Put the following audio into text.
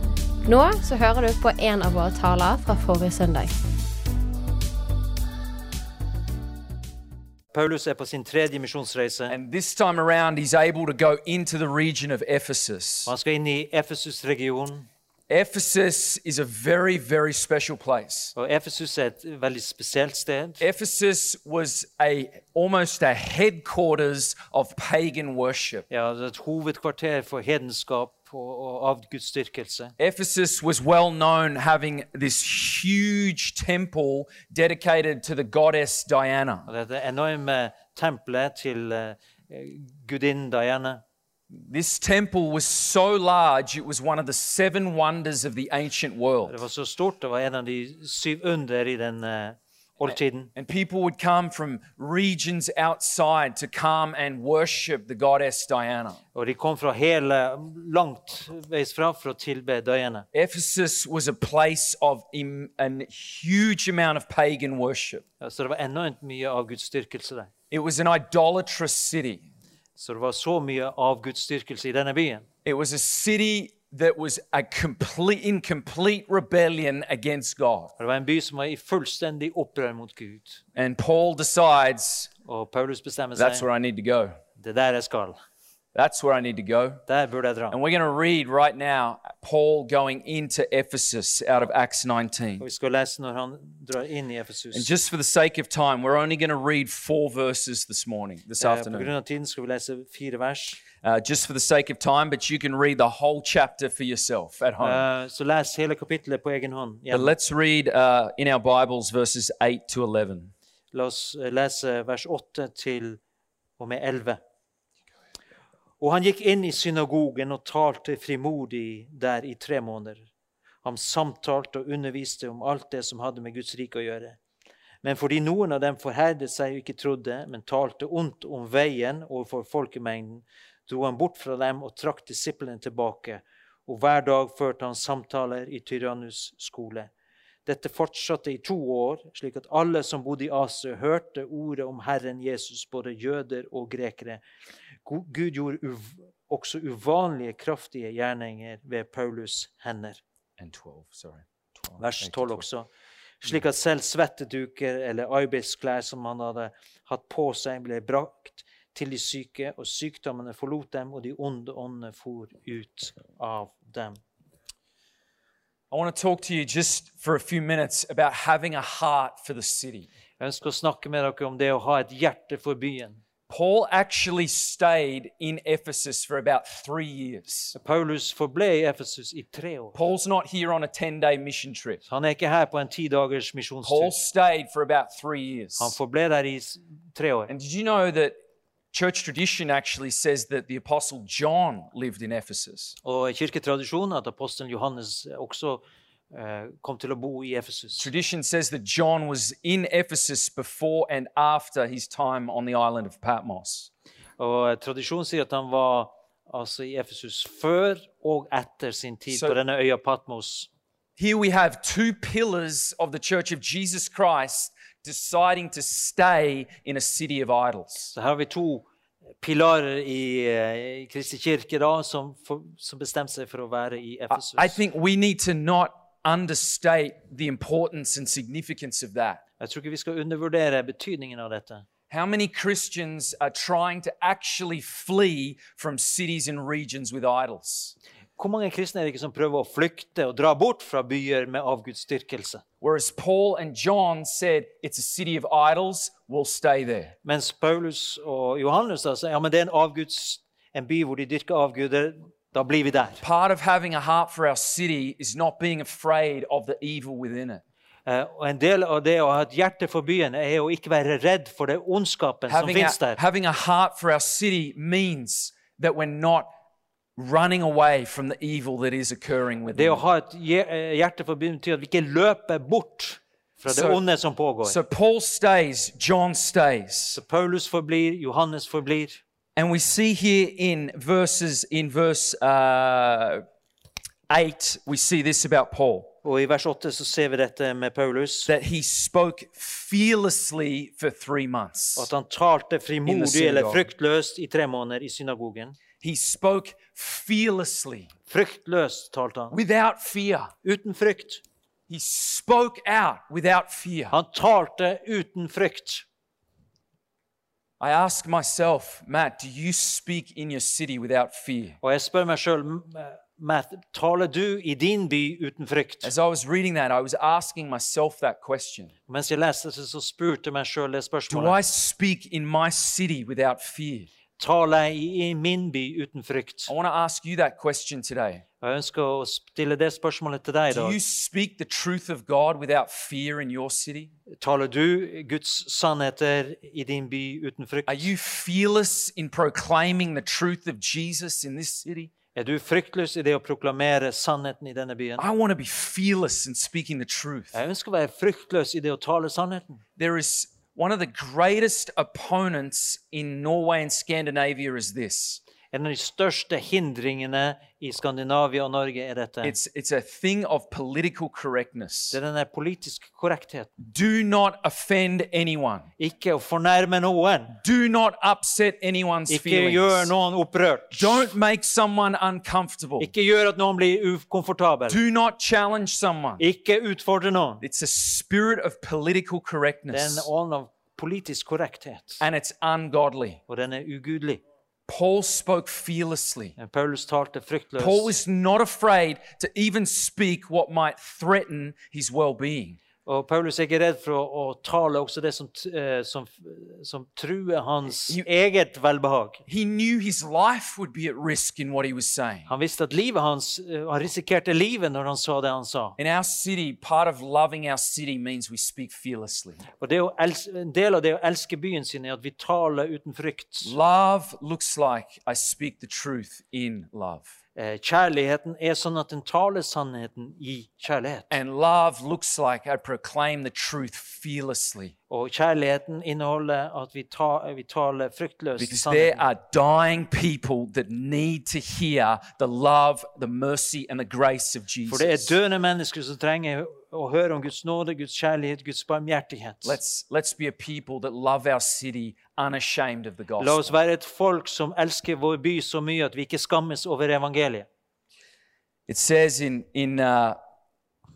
Nå så hører du på en av våre taler fra forrige søndag. Paulus er på sin tredje misjonsreise. And this time around, he's able to go into the region of Ephesus. og Han skal inn i Efesus-regionen. Ephesus is a very, very special place. Og Efesus er et veldig spesielt sted. E- Ephesus was a almost a headquarters of pagan worship. Ja, det er Et hovedkvarter for hedenskap og, og avgudsdyrkelse. Ephesus was well known having this huge temple dedicated to the goddess Diana. Og Dette enorme tempelet til eh, gudinnen Diana. This temple was so large, it was one of the seven wonders of the ancient Det world. var så stort. Det var en av de syv under i den eh, oldtiden. And people would come from regions outside to come and worship the goddess Diana. Og de kom fra hele langt veis fra for å tilbe Diana. Ephesus was a place of im- an huge amount of pagan worship. Ja, Så det var enormt mye avgudsdyrkelse der. It was an idolatrous city. Så det var så mye avgudsdyrkelse i denne byen. It was a city that was a complete, in complete rebellion against God. Og Det var en by som var i fullstendig opprør mot Gud. And Paul decides Og Paulus bestemmer that's seg. where I need to go. Det der jeg skal. That's where I need to go. Der burde jeg dra. And we're going to read right now Paul going into Ephesus out of Acts 19. Og vi skal lese når han drar inn i Efesus. And just for the sake of time, we're only going to read four verses this morning, this Eh, På afternoon. grunn av tiden skal vi lese fire vers. uh, just for the sake of time, but you can read the whole chapter for yourself at home. Eh, Så les hele kapittelet på egen hånd. but igjen. let's read uh, in our Bibles verses 8 to 11. La oss eh, lese vers 8 til og med 11. Og han gikk inn i synagogen og talte frimodig der i tre måneder. Han samtalte og underviste om alt det som hadde med Guds rike å gjøre. Men fordi noen av dem forherdet seg og ikke trodde, men talte ondt om veien overfor folkemengden, dro han bort fra dem og trakk disiplene tilbake, og hver dag førte han samtaler i Tyrannus skole. Dette fortsatte i to år, slik at alle som bodde i Asia, hørte ordet om Herren Jesus, både jøder og grekere. Gu- Gud gjorde uv også uvanlige kraftige gjerninger ved Paulus' hender. And 12, sorry. 12, Vers 8 to 12 også. Slik at selv svetteduker eller arbeidsklær som han hadde hatt på seg, ble brakt til de syke, og sykdommene forlot dem, og de onde åndene for ut av dem. I want to talk to you just for a few minutes about having a heart for the city. Jeg ønsker å snakke med dere om det å ha et hjerte for byen. Paul actually stayed in Ephesus for about three years. Paulus forble i Efesus i tre år. Paul's not here on a 10 day mission trip. Han er ikke her på en ti dagers Paul misjonstur. stayed for about three years. Han forble der i s- tre år. And did you know that church tradition actually says that the apostle John lived in Ephesus? Og i kirketradisjonen at apostelen Johannes også eh, kom til å bo i Efesus. Tradition says that John was in Ephesus before and after his time on the island of Patmos. Og eh, tradisjonen sier at han var altså, i Efesus før og etter sin tid Så- på denne øya Patmos. Here we have two pillars of the church of Jesus Christ deciding to stay in a city of idols. Så her har vi to pilarer i, eh, i Kristi kirke da, som, for, som bestemte seg for å være i I- Efesus. I think we need to not understate the importance and significance of that. Jeg tror ikke vi skal undervurdere betydningen av dette. How many Christians are trying to actually flee from cities and regions with idols? Hvor mange kristne er det ikke som prøver å flykte og dra bort fra byer med avgudsdyrkelse? Whereas Paul and John said, It's a city of idols, we'll stay there. Mens Paulus og Johannes da sier ja, men det er en avguds, en by hvor de dyrker avguder. Da blir vi der. Part of having a heart for our city is not being afraid of the evil within it. Eh, og en del av det å ha et hjerte for byen er å ikke være redd for den ondskapen som Having finnes a, der. having a heart for our city means that we're not running away from the evil that is occurring Det within å it. ha et hje- eh, hjerte for byen betyr at vi ikke løper bort fra det Så- onde som pågår. So Paul stays, John stays. Så Paulus forblir, Johannes forblir. And we see here in verses, in verse uh, 8, we see this about Paul. Og i vers 8 så ser vi dette med Paulus. that he spoke fearlessly for three months. At han talte In the frimodig synagogue. eller fryktløst i tre måneder i synagogen. He spoke fearlessly, Fryktløst talte han. without fear. Uten frykt. He spoke out without fear. Han talte uten frykt. I ask myself, Matt, do you speak in your city without fear? Og jeg spør meg sjøl, Matt, taler du i din by uten frykt? As I was reading that, I was asking myself that question. Mens jeg leste det, så spurte jeg meg sjøl det Do I spørsmålet. speak in my city without fear? Taler jeg i- i min by uten frykt? I want to ask you that question today. Og Jeg ønsker å stille det spørsmålet til deg i Do you dag. speak the truth of God without fear in your city? Taler du Guds sannheter i din by uten frykt? Are you fearless in proclaiming the truth of Jesus in this city? Er du fryktløs i det å proklamere sannheten i denne byen? I want to be fearless in speaking the truth. Jeg ønsker å være fryktløs i det å tale sannheten. There is one of the greatest opponents in Norway and Scandinavia is this. En av de største hindringene i Skandinavia og Norge er dette. It's it's a thing of political correctness. Det er denne politiske korrektheten. Do not offend anyone. Ikke å fornærme noen. Do not upset anyone's Ikke gjør feelings. noen opprørt. Don't make someone uncomfortable. Ikke gjør at noen blir ukomfortabel. Do not challenge someone. Ikke utfordre noen. It's a spirit of political Det er correctness en ånd av politisk korrekthet, and it's ungodly. og den er ugudelig. Paul spoke fearlessly. Men Paulus talte Paul fryktløst, is not afraid to even speak what might threaten his well being. og Paulus er ikke redd for å, å tale også det som, t- eh, som, som truer hans You- eget velbehag. He knew his life would be at risk in what he was saying. Han visste at livet hans, eh, han risikerte livet når han sa det han sa. In our city, part of loving our city means we speak fearlessly. Og det å els- En del av det å elske byen sin er at vi taler uten frykt. Love looks like I speak the truth in love. Eh, Kjærligheten er sånn at den taler sannheten i kjærlighet. And love looks like I proclaim the truth fearlessly Og kjærligheten inneholder at vi, ta, vi taler fryktløst because there sannheten. are dying people that need to hear the love, the mercy, and the grace of For det er Jesus. døende mennesker som trenger å høre om Guds nåde, Guds kjærlighet, Guds barmhjertighet. Let's, let's be a people that love our city unashamed of the La oss gospel. være et folk som elsker vår by så mye at vi ikke skammes over evangeliet. It says in, in uh,